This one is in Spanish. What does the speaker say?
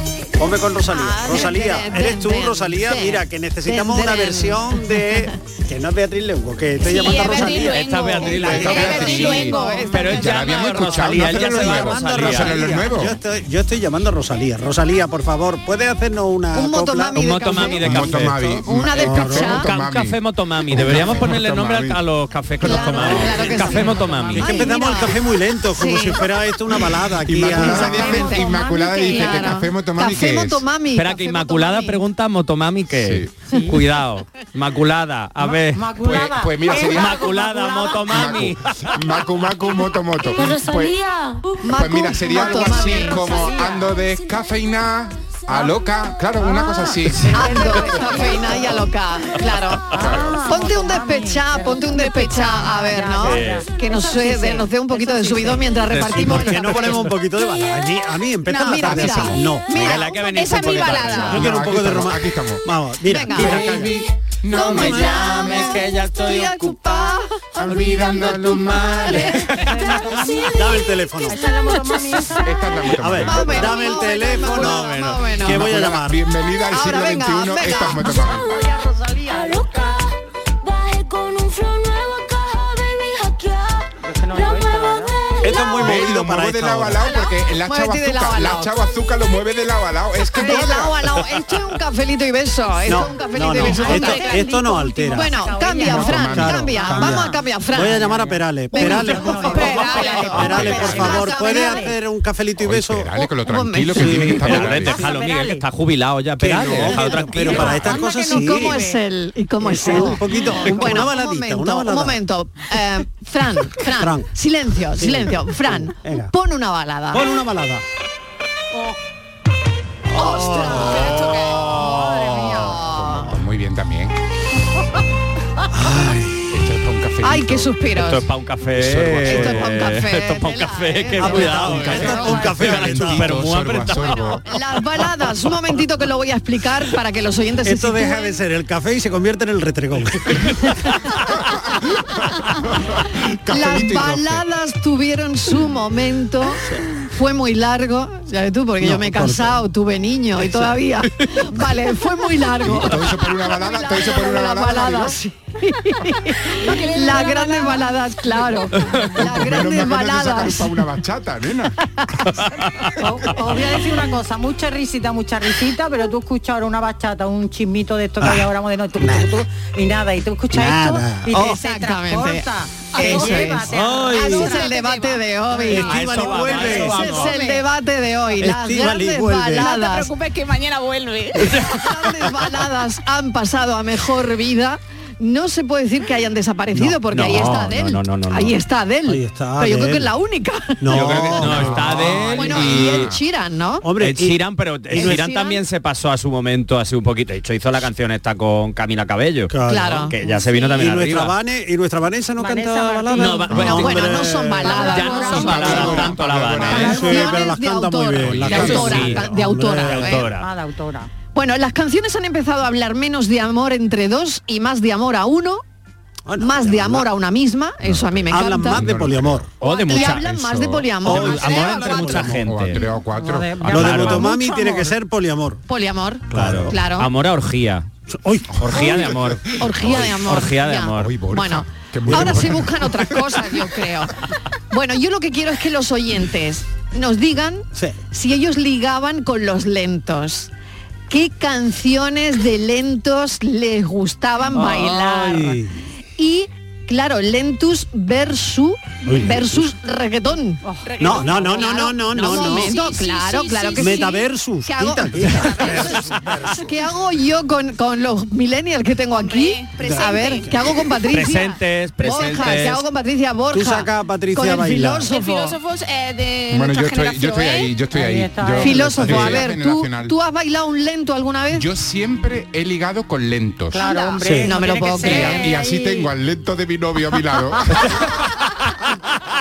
Hombre con Rosalía. Ah, Rosalía, ten, ten, eres tú, ten, Rosalía. ten, Mira, que necesitamos ten, una ten. versión de. Que no es Beatriz Luengo, que estoy Sí, llamando a es Beatriz Rosalía. Luengo. Esta Beatriz Pero él Ya la llama habíamos a escuchado, Rosalía, no, él ya pero se lo va a llamando a Rosalía. Rosalía. Eso no es nuevo. Yo estoy, yo estoy llamando a Rosalía. Rosalía, por favor, ¿puede hacernos una Un copla? motomami Un de motomami de café. motomami. Una de Ca- un café motomami. Deberíamos ponerle nombre a, a los cafés que nos tomamos. café motomami. Es que empezamos el café muy lento, como si fuera esto una balada aquí. Inmaculada dice- Exactamente. Inmaculada Motomami, dice que claro. café motomami Café que es. motomami, Espera café que Inmaculada pregunta motomami que es. Cuidado. Inmaculada, a ver. Pues, pues mira, sería Inmaculada, motomami. Macu, macu, moto, moto. Pues, pues mira, sería algo así como ando de cafeína a loca. Claro, una cosa así. Ah. Ando descafeinada y loca, claro. Ponte un despechá, ponte Ah, un despechá, a Sí. ver, ¿no? Que nos, dé- nos dé un poquito de subidón mientras repartimos. Eh, ¿Por qué no ponemos un poquito de balada? A mí, a mí empieza No, la mira, tarde mira. así. No. Mira, Mira, la que ha venido esa es un mi poquito balada. así. Yo quiero un Aquí poco de estamos, romance. aquí estamos. Vamos, mira. Venga. mira, Baby, calla. No me llames, que ya estoy ocupada, olvidando tus males. Dame el teléfono. A ver, dame el teléfono. Que voy a llamar. Bienvenida al siglo XXI. Esta es motomami. Esto es muy movido lo para mueve de esta lado a hora. lado porque la Muévete chava de lado a azúcar, la lado. chava azúcar lo mueve de lado a lado. Es que no- De lado a lado. Esto es un cafelito y beso. Esto No, es un cafelito no, y no. beso. Esto, esto no altera. Bueno, cambia, Fran, Claro, cambia. cambia. Vamos a cambiar, Fran. Voy a llamar a Perales. Perales, por favor. Perales, por favor, ¿puede Perales. hacer un cafelito y beso? Perales, con lo tranquilo que tiene que estar Perales, Perales. déjalo, Miguel, que está jubilado ya, Perales. no, déjalo pero- tranquilo. pero para estas Anda que no, ¿Cómo es él? ¿Y cómo es Eh, Un él? poquito, un- una baladita, un momento, una balada. Un momento. Eh, Fran, Fran, Fran. silencio, Sí. silencio. Fran, Venga. pon una balada. Pon una balada. Pues, Muy bien también. Ay, esto es para un café. Ay, qué suspiros. Esto es para un café. Eh, Sorbo, Esto sorbo. es para un café. Esto es para un café. Que cuidado. eh. un café, un café apretado. Bermuda Sorbo, sorbo. Las baladas, un momentito que lo voy a explicar para que los oyentes se Esto deja sitúen. de ser el café y se convierte en el retregón. Las Cafelito y roce. baladas tuvieron su momento. Fue muy largo, sabes tú, porque yo No, me he corto. casado, tuve niño y todavía. Vale, fue muy largo. Todo eso por una balada, todo eso por una Las balada. baladas. sí. Las grandes baladas, claro. Las grandes baladas. para una bachata, nena. Os voy a decir una cosa, mucha risita, mucha risita, pero tú escuchas ahora una bachata, un chismito de esto que hay ahora de noche, tú, tú, tú, y nada, y tú escuchas Ah. Nada. esto y te, se Exactamente. transporta. te Eso es. lleva, te arrastra. Ese es el debate de hoy. Estíbaliz Ese vuelve. es el debate de hoy. Las Estíbaliz grandes vuelve. baladas. No te preocupes que mañana vuelve. grandes baladas han pasado a mejor vida. No se puede decir que hayan desaparecido porque no, ahí está no, Adel. no, no, no, no. ahí está Adel. Ahí está Pero yo creo Adele. que es la única. No, Yo creo que- no, está de él Bueno, y- y el Chiran, ¿no? Ah. Ed Sheeran, pero Ed Ed Sheeran Sheeran. también se pasó a su momento así un poquito. De hecho, hizo la canción esta con Camila Cabello. Claro. Que ya se vino Y también nuestra, arriba. Vane- y nuestra Vanessa no canta baladas. No, va- bueno, No, bueno, no son baladas. ya no son baladas tanto la Habana. ¿eh? Sí, pero las canta muy bien. las de canta autora, muy bien. ca- de autora, Hombre. ¿eh? Bueno, las canciones han empezado a hablar menos de amor entre dos y más de amor a uno. Ah, más de amor a una misma, eso a mí me encanta. Hablan más de poliamor. O de Y mucha- hablan más eso. de poliamor. O el amor entre mucha gente. Tres o cuatro. Lo de Claro. Motomami Mucho tiene amor. que ser poliamor. Poliamor. Claro. Claro. Amor a orgía. Orgía de amor. Orgía de amor. Orgía de Ya. amor. Bueno, ahora se buscan otras cosas, yo creo. Bueno, yo lo que quiero es que los oyentes nos digan si ellos ligaban con los lentos. ¿Qué canciones de lentos les gustaban bailar? Ay. Y claro, lentus versus Uy. versus reggaetón. No, no, no, no, no, no, no, Un no. momento, Sí, sí, claro, sí, claro sí, que sí. sí. Metaversus, ¿Qué hago, quita, ¿Qué hago yo con, con los millennials que tengo aquí? a ver, ¿qué hago con Patricia? Presentes, presentes. Borja, ¿qué hago con Patricia Borja? Tú saca a Patricia con a el bailar. filósofo. Filósofos eh, de Bueno, yo nuestra estoy, yo generación, estoy ¿eh? ahí, yo estoy ahí. Yo- Filósofo, a Sí. ver, ¿tú, Generacional. ¿tú has bailado un lento alguna vez? Yo siempre he ligado con lentos. Claro, Anda. hombre, no me lo Y puedo a- creer. Y así tengo al lento de mi novio a mi lado.